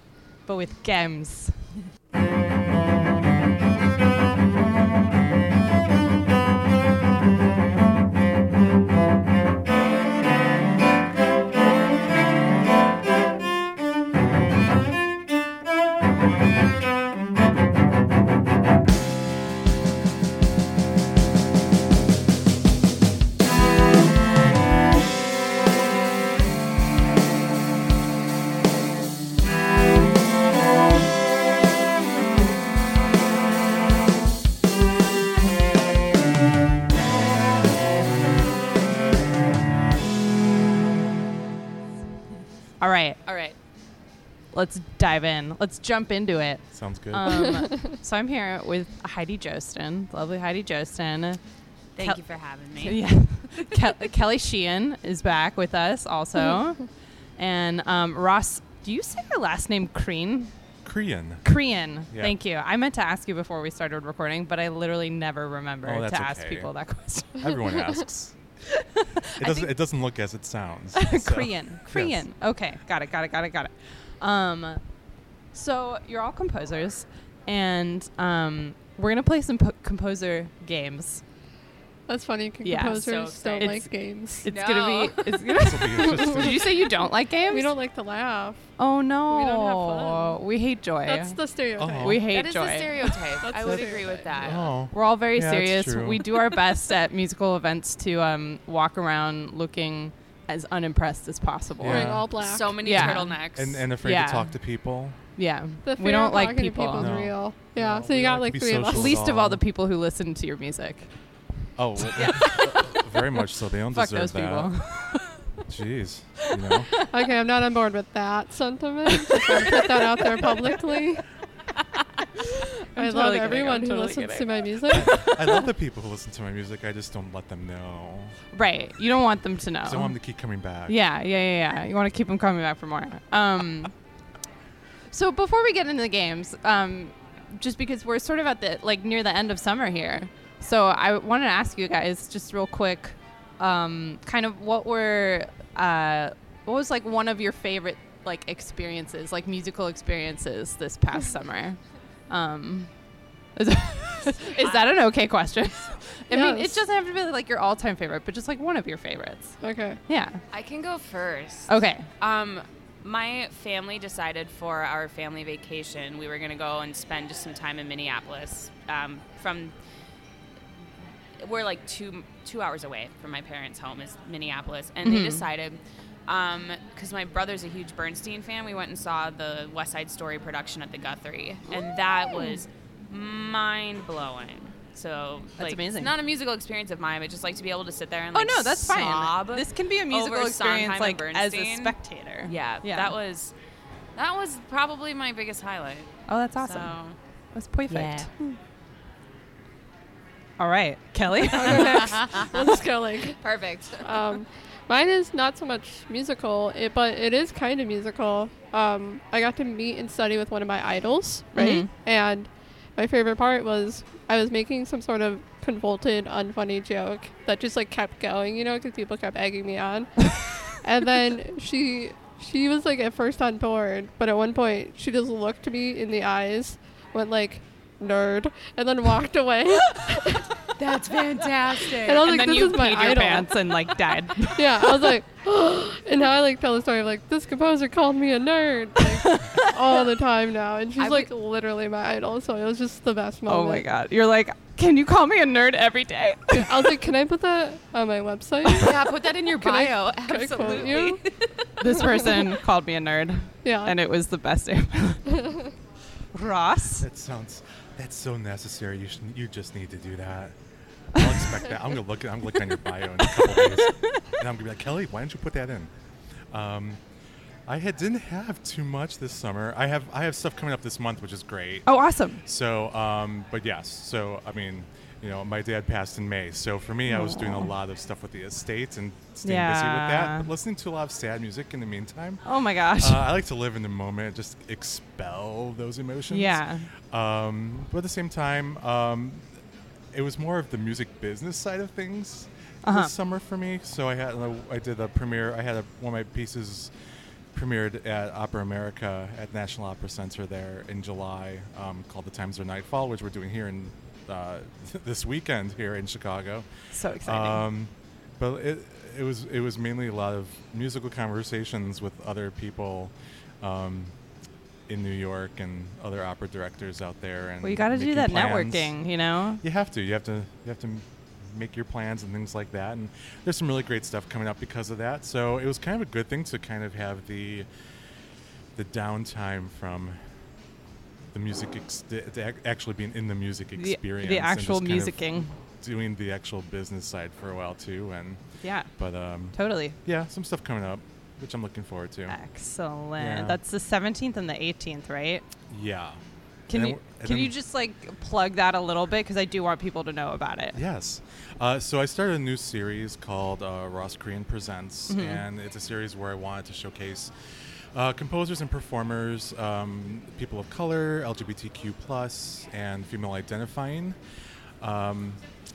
but with gems. All right, All right. let's dive in. Let's jump into it. Sounds good. Um, so I'm here with Heidi Jostin, lovely Heidi Jostin. Thank Kel- you for having me. Yeah. Ke- Kelly Sheehan is back with us also. and um, Ross, do you say your last name Crean? Korean. Crean. Yeah. Thank you. I meant to ask you before we started recording, but I literally never remember Oh, to that's ask okay. people that question. Everyone asks. It doesn't. It doesn't look as it sounds. so- Korean. Yes. Korean. Okay. Got it. Got it. Got it. Got it. Um, so you're all composers, and um, we're gonna play some po- composer games. That's funny. Can yeah, so composers excited. don't It's- like games. It's gonna be. It's gonna This will be Did interesting. you say you don't like games? we don't like to laugh. Oh no. We don't have fun. We hate joy. That's the stereotype. Oh. we That hate is joy. the stereotype. That's I would the agree with stereotype. that. Oh. We're all very Yeah, that's serious. true. We do our best at musical events to um, walk around looking as unimpressed as possible. Wearing Yeah. all black. So many Yeah. turtlenecks. And, and afraid Yeah. to talk to people. Yeah. the we fear don't of like talking to people. people's No. real. Yeah. No, so you we got like like to be three of us. social. Least of all the Um, people who listen to your music. Oh, well, very much so. They don't Fuck those deserve that. people. Jeez. You know. Okay, I'm not on board with that sentiment. Just want to put that out there publicly. I I'm totally love kidding. I'm everyone who totally listens to kidding. my music. I love the people who listen to my music. I just don't let them know. Right. You don't want them to know. 'Cause I want them to keep coming back. yeah, yeah, yeah, yeah. You want to keep them coming back for more. Um, so before we get into the games, um, just because we're sort of at the like near the end of summer here, so I wanted to ask you guys just real quick, um, kind of what were uh, what was like one of your favorite like experiences, like musical experiences this past summer. Um, is, is that an okay question? I mean, it Yes. doesn't have to be like your all-time favorite, but just like one of your favorites. Okay. Yeah. I can go first. Okay. Um, my family decided for our family vacation we were going to go and spend just some time in Minneapolis. Um, from we're like two two hours away from my parents' home is Minneapolis, and Mm-hmm. they decided because my brother's a huge Bernstein fan, we went and saw the West Side Story production at the Guthrie, and that was mind blowing. So That's like, amazing. It's not a musical experience of mine, but just like to be able to sit there and Oh like, no, that's fine. sob This can be a musical over experience Sondheim and like as a Bernstein. spectator. Yeah, that was that was probably my biggest highlight. Oh, that's awesome. So, That's perfect. Hmm. Yeah. All right, Kelly. Let's go like perfect. um, mine is not so much musical, it, but it is kind of musical. Um, I got to meet and study with one of my idols, right? Mhm. And my favorite part was I was making some sort of convoluted, unfunny joke that just like kept going, you know, because people kept egging me on. and then she she was like at first on board, but at one point she just looked me in the eyes, went like nerd, and then walked away. That's fantastic. and I was and like, then this you is my peed your idol. pants and like died. Yeah, I was like, and now I like tell the story of like this composer called me a nerd like, all the time now, and she's I like literally my idol, so it was just the best moment. oh my god, you're like, can you call me a nerd every day? Yeah, I was like, can I put that on my website? yeah, put that in your Can I- bio. Can I quote Absolutely. you? this person called me a nerd, Yeah. and it was the best day. of my life. Ross. That sounds. That's so necessary. You should, You just need to do that. I'll expect that. I'm gonna look. I'm gonna look on your bio in a couple days, and I'm gonna be like, Kelly, why didn't you put that in? Um, I had, didn't have too much this summer. I have. I have stuff coming up this month, which is great. Oh, awesome. So, um, but yes. So, I mean, you know, my dad passed in May. So for me, I was doing a lot of stuff with the estate and staying busy with Yeah. that, but listening to a lot of sad music in the meantime. Oh my gosh. Uh, I like to live in the moment, just expel those emotions. yeah. Um, but at the same time, um, it was more of the music business side of things Uh-huh. this summer for me. So I had a- I did a premiere. I had a, one of my pieces premiered at Opera America at National Opera Center there in July, um, called "The Times of Nightfall," which we're doing here in uh, this weekend here in Chicago. So exciting. Um, but it it was it was mainly a lot of musical conversations with other people. Um, in New York and other opera directors out there, and well, you got to do making that plans networking, you know? you have to you have to you have to m- make your plans and things like that and there's some really great stuff coming up because of that so it was kind of a good thing to kind of have the the downtime from the music ex- the, the ac- actually being in the music The, experience the and actual just kind musicking. of doing the actual business side for a while too and Yeah, but um totally. yeah some stuff coming up which i'm looking forward to Excellent. Yeah. That's the 17th and the 18th, right? yeah Can And then you we're- and can then- you just like plug that a little bit because I do want people to know about it. Yes. Uh, so I started a new series called uh, Ross Korean Presents, and it's a series where I wanted to showcase uh, composers and performers, um, people of color, LGBTQ plus, and female identifying. Um,